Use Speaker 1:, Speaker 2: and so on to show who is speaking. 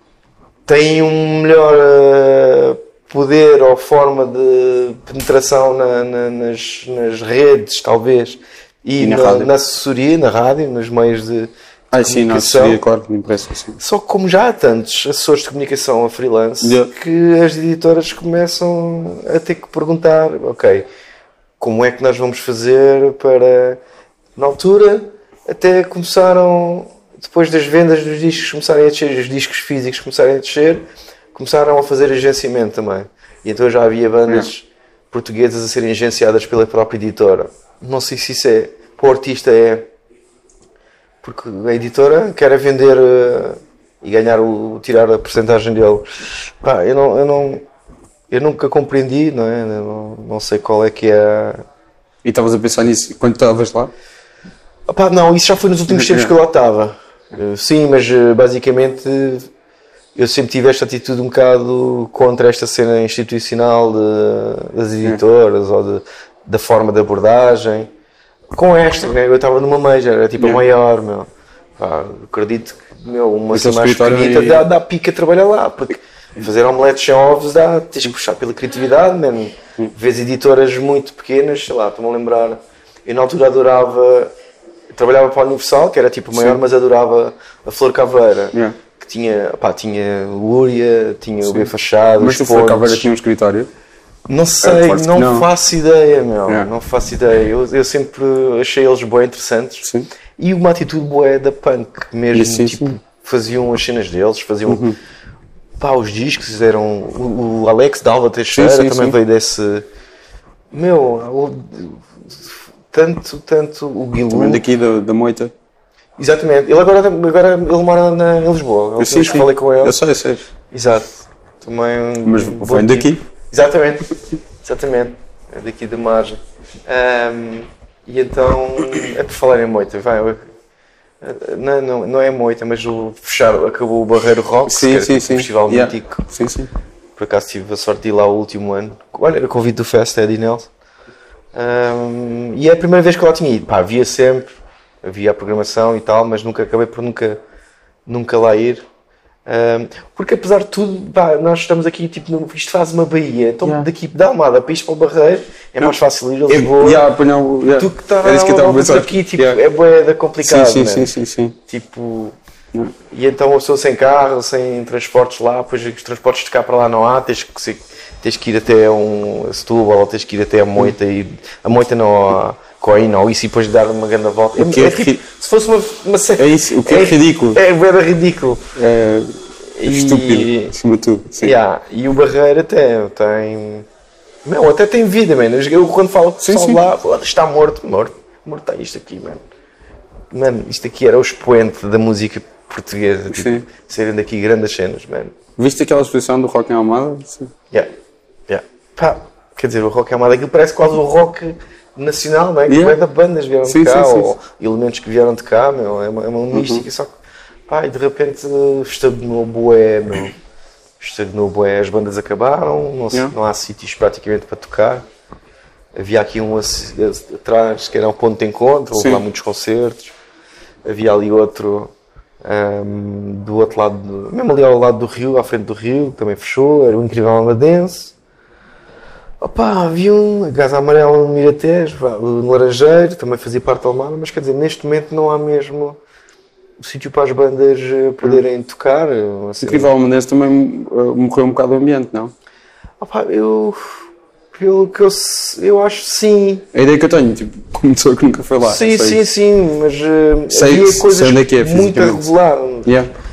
Speaker 1: Têm um melhor eh, poder ou forma de penetração na- na- nas, nas redes, talvez, e,
Speaker 2: E na
Speaker 1: na, na assessoria, na rádio, nos meios de,
Speaker 2: Ah, sim,
Speaker 1: comunicação.
Speaker 2: seria, claro, me parece assim.
Speaker 1: Só que como já há tantos assessores de comunicação a freelance,
Speaker 2: Yeah.
Speaker 1: que as editoras começam a ter que perguntar, ok, como é que nós vamos fazer para... Na altura, até começaram, depois das vendas dos discos começarem a descer, os discos físicos começarem a descer, começaram a fazer agenciamento também. E então já havia bandas portuguesas a serem agenciadas pela própria editora. Não sei se isso é, para o artista é porque a editora quer é vender eh, e ganhar o tirar a porcentagem dele. Pá, eu não, eu não eu nunca compreendi, não é? Não, não sei qual é que é.
Speaker 2: E estavas a pensar nisso quando estavas lá?
Speaker 1: Opá, não, isso já foi nos últimos tempos que eu lá estava. Eh, Sim, mas eh, basicamente eu sempre tive esta atitude um bocado contra esta cena institucional de- das editoras ou de- da forma de abordagem. Com esta, né? eu estava numa major, era tipo a maior, meu. Acredito que meu, uma
Speaker 2: Aquele
Speaker 1: mais pequenita
Speaker 2: aí-
Speaker 1: dá, dá pica a trabalhar lá, porque fazer omeletes sem ovos dá, tens que puxar pela criatividade, man. Vês editoras muito pequenas, sei lá, estou-me a lembrar. Eu na altura adorava, trabalhava para a Universal, que era tipo a maior, mas adorava a Flor Caveira.
Speaker 2: Yeah.
Speaker 1: Que tinha, pá, tinha o Lúria, tinha o B Fachado,
Speaker 2: Mas foi
Speaker 1: Pontes.
Speaker 2: Caveira tinha um escritório?
Speaker 1: Não sei, não,
Speaker 2: não.
Speaker 1: faço ideia, meu.
Speaker 2: Yeah.
Speaker 1: Não faço ideia. Eu, eu sempre achei eles bem interessantes.
Speaker 2: Sim.
Speaker 1: E uma atitude boa da punk, mesmo.
Speaker 2: Sim,
Speaker 1: tipo,
Speaker 2: sim. Uhum.
Speaker 1: faziam as cenas deles, faziam. Pá, os discos eram. O, o Alex Dalva Teixeira
Speaker 2: Sim, sim,
Speaker 1: também
Speaker 2: sim.
Speaker 1: veio desse. Meu, o- tanto, tanto o Guilu.
Speaker 2: Também daqui da, da Moita.
Speaker 1: Exatamente. Ele agora, agora ele mora na, em Lisboa. Eu
Speaker 2: sim,
Speaker 1: sim, falei com ele.
Speaker 2: Eu sei, eu sei.
Speaker 1: Exato. Também.
Speaker 2: Mas
Speaker 1: um
Speaker 2: vem
Speaker 1: tipo.
Speaker 2: daqui?
Speaker 1: Exatamente, exatamente. É daqui da margem. Ahm, e então, é por falar em moita, vai. Eu- não, não, não é moita, mas o fechar, acabou o Barreiro Rock, que
Speaker 2: Sim,
Speaker 1: era
Speaker 2: sim,
Speaker 1: tipo
Speaker 2: sim.
Speaker 1: um festival
Speaker 2: Yeah.
Speaker 1: mítico.
Speaker 2: Sim, sim.
Speaker 1: Por acaso tive a sorte de ir lá o último ano. Olha, era convite do Fest, Eddie Nelson. Ahm, e é a primeira vez que eu lá tinha ido. Pá, havia sempre, havia a programação e tal, mas nunca acabei por nunca, nunca lá ir. Ahm, porque apesar de tudo, pá, nós estamos aqui, tipo, no- isto faz uma baía. Então
Speaker 2: Yeah.
Speaker 1: daqui da Almada para isto para o Barreiro é mais fácil ir a
Speaker 2: É,
Speaker 1: Lisboa.
Speaker 2: yeah, apanhar o- yeah.
Speaker 1: Tu que está
Speaker 2: Era isso que eu estava a pensar.
Speaker 1: aqui, tipo,
Speaker 2: Yeah.
Speaker 1: é boeda complicado.
Speaker 2: Sim, sim,
Speaker 1: né?
Speaker 2: sim, sim, sim.
Speaker 1: Tipo, e então a pessoa sem carro, sem transportes lá, depois os transportes de cá para lá não há, tens que, tens que ir até um Setúbal ou tens que ir até a Moita e a Moita não há Coina ou isso e depois dar uma grande volta.
Speaker 2: O que é
Speaker 1: tipo,
Speaker 2: ri-
Speaker 1: se fosse uma, uma série-
Speaker 2: É isso, o que é ridículo.
Speaker 1: É boeda ridículo.
Speaker 2: É
Speaker 1: E-
Speaker 2: estúpido, acima de tudo. Sim.
Speaker 1: Yeah, E o Barreiro até tem. Meu, até tem vida, mano. Eu quando falo
Speaker 2: Sim, sim.
Speaker 1: lá, "Foda, está morto, morto. Morto está isto aqui, mano. Mano, isto aqui era o expoente da música portuguesa. Tipo,
Speaker 2: Sim.
Speaker 1: serem daqui grandes cenas, mano.
Speaker 2: Viste aquela exposição do Rock em Almada? Sim.
Speaker 1: Yeah. Yeah. Pá, quer dizer, o rock é amado. Aquilo parece quase o rock nacional, não é? Que
Speaker 2: Yeah.
Speaker 1: da bandas vieram
Speaker 2: Sim,
Speaker 1: de cá,
Speaker 2: sim, sim,
Speaker 1: ou elementos que vieram de cá, meu. É uma, é uma mística, só que, e de repente estagnou bué, meu. Estagnou bué, as bandas acabaram, não,
Speaker 2: Yeah.
Speaker 1: não há sítios praticamente para tocar. Havia aqui um atrás que era um ponto de encontro, houve lá muitos concertos. Havia ali outro ahm, do outro lado, do- mesmo ali ao lado do rio, à frente do rio, que também fechou, era o Incrível Almadense. Opa, havia um, a Gás Amarela no Miratejo, no Laranjeiro, também fazia parte da Almada, mas quer dizer, neste momento não há mesmo sítio para as bandas eh, poderem tocar. eh, assim.
Speaker 2: Incrível Almanense também eh, morreu um bocado o ambiente, não?
Speaker 1: Opa, eu, pelo que eu, eu acho sim.
Speaker 2: A ideia que eu tenho, tipo, como pessoa que nunca foi lá.
Speaker 1: sim,
Speaker 2: sei.
Speaker 1: sim, sim, mas eh,
Speaker 2: Sei-
Speaker 1: havia
Speaker 2: sei
Speaker 1: coisas
Speaker 2: onde é que é,
Speaker 1: muito
Speaker 2: fisicamente.
Speaker 1: irregular.
Speaker 2: Yeah.